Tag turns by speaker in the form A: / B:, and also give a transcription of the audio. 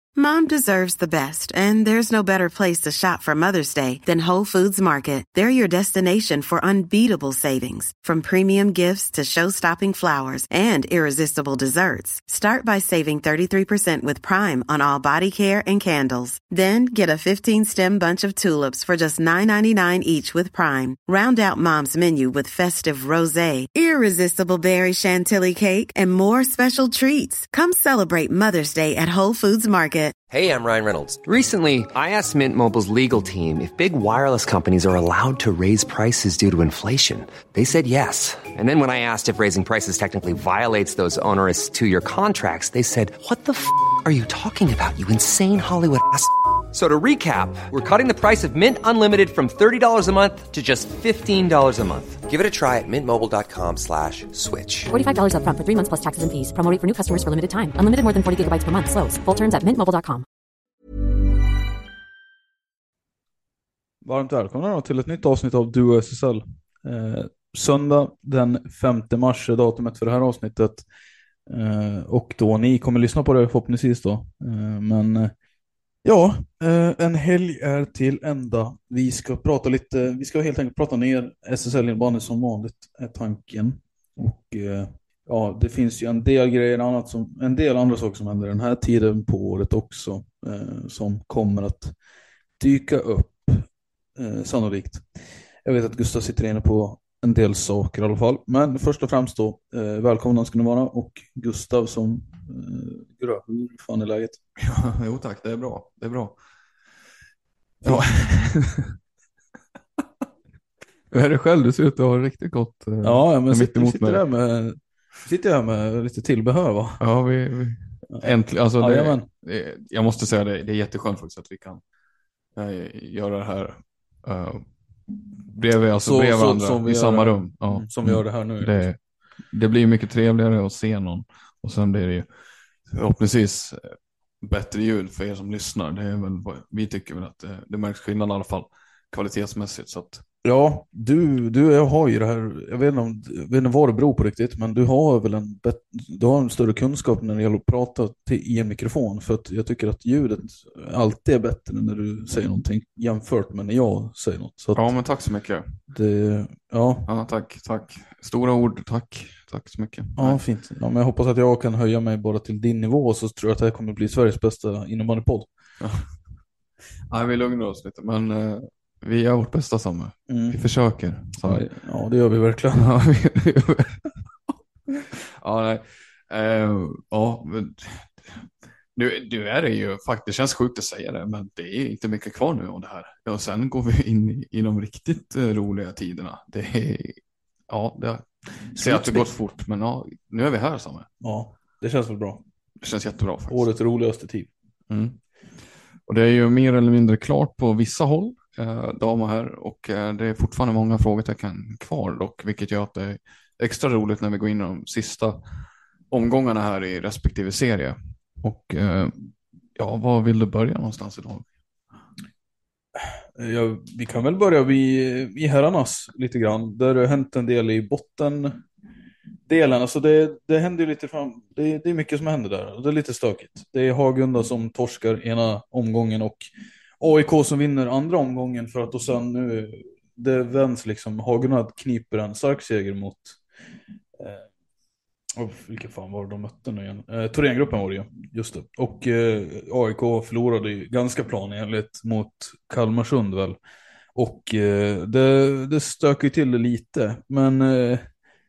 A: Mom deserves the best, and there's no better place to shop for Mother's Day than Whole Foods Market. They're your destination for unbeatable savings, from premium gifts to show-stopping flowers and irresistible desserts. Start by saving 33% with Prime on all body care and candles. Then get a 15-stem bunch of tulips for just $9.99 each with Prime. Round out Mom's menu with festive rosé, irresistible berry chantilly cake, and more special treats. Come celebrate Mother's Day at Whole Foods Market.
B: Hey, I'm Ryan Reynolds. Recently, I asked Mint Mobile's legal team if big wireless companies are allowed to raise prices due to inflation. They said yes. And then when I asked if raising prices technically violates those onerous two year contracts, they said, What the f are you talking about, you insane Hollywood ass? So to recap, we're cutting the price of Mint Unlimited from $30 a month to just $15 a month. Give it a try at mintmobile.com slash switch.
C: $45 upfront for three months plus taxes and fees. Promo for new customers for limited time. Unlimited more than 40 gigabytes per month. Slows. Full terms at mintmobile.com.
D: Varmt välkomna då till ett nytt avsnitt av Duo SSL. Eh, söndag den 5 mars är datumet för det här avsnittet. Eh, och då ni kommer lyssna på det förhoppningsvis då. Eh, men eh, ja, eh, en helg är till ända. Vi ska prata lite, vi ska helt enkelt prata ner SSL innebandy som vanligt är tanken. Och eh, ja, det finns ju en del grejer annat som, en del andra saker som händer den här tiden på året också. Eh, som kommer att dyka upp sannolikt. Jag vet att Gustav sitter inne på en del saker i alla fall. Men först och främst då, eh, välkomna ska ni vara. Och Gustav som eh, grö, hur fan är läget?
E: Ja, jo tack, det är bra. Det är bra. Ja. Hur är det själv? Du ser ut att ha riktigt gott. eh,
D: Ja, men sitter, sitter, där med, sitter här med lite tillbehör va?
E: Ja, vi, vi äntligen. Alltså, det, det, jag måste säga det, det är jätteskönt faktiskt att vi kan eh, göra det här uh, bredvid, alltså
D: Så-
E: bredvid
D: så-
E: varandra
D: som vi
E: i
D: gör
E: samma
D: det.
E: rum. Ja.
D: Mm, som vi gör det här nu.
E: Det, det blir mycket trevligare att se någon och sen blir det ju förhoppningsvis eh, bättre ljud för er som lyssnar. Det är väl vi tycker väl att det, det märks skillnad i alla fall kvalitetsmässigt. Så att,
D: Ja, du, du har ju det här, jag vet, inte om, jag vet inte vad det beror på riktigt, men du har väl en, du har en större kunskap när det gäller att prata till, i en mikrofon. För att jag tycker att ljudet alltid är bättre när du säger någonting jämfört med när jag säger något.
E: Ja, men tack så mycket.
D: det, ja,
E: Ja, tack, tack. Stora ord, tack. Tack så mycket.
D: ja, fint. Ja, men jag hoppas att jag kan höja mig bara till din nivå så tror jag att det här kommer bli Sveriges bästa innebandypodd.
E: Nej, vi lugnar oss lite, men eh, vi gör vårt bästa Samme.
D: Mm.
E: Vi försöker.
D: Ja,
E: Samme.
D: ja, det gör vi verkligen.
E: Ja, vi- ja, nej. Eh, ja, men nu, nu är det ju faktiskt, det känns sjukt att säga det, men det är inte mycket kvar nu av det här. Och sen går vi in i, i de riktigt eh, roliga tiderna. Det är, ja, det ser att det gått fort, men ja, nu är vi här Samme.
D: Ja, det känns väl bra.
E: Det känns jättebra faktiskt.
D: Årets roligaste tid.
E: Mm. Och det är ju mer eller mindre klart på vissa håll, Eh, damer här, och eh, det är fortfarande många frågetecken kvar dock, vilket gör att det är extra roligt när vi går in i de sista omgångarna här i respektive serie. Och eh, ja, var vill du börja någonstans idag?
D: Ja, vi kan väl börja vid, i herrarnas lite grann. Där det har hänt en del i botten delen. Alltså det, det händer ju lite fram, det, det är mycket som händer där. och Det är lite stökigt. Det är Hagunda som torskar ena omgången och AIK som vinner andra omgången för att då sen nu det vänds liksom. Hagenad kniper en stark seger mot eh, oh, vilka fan var det de mötte nu igen? Eh, Thorengruppen var det ju, just det. Och eh, AIK förlorade ju ganska planenligt mot Kalmarsund väl. Och eh, det, det stökar ju till det lite. Men eh,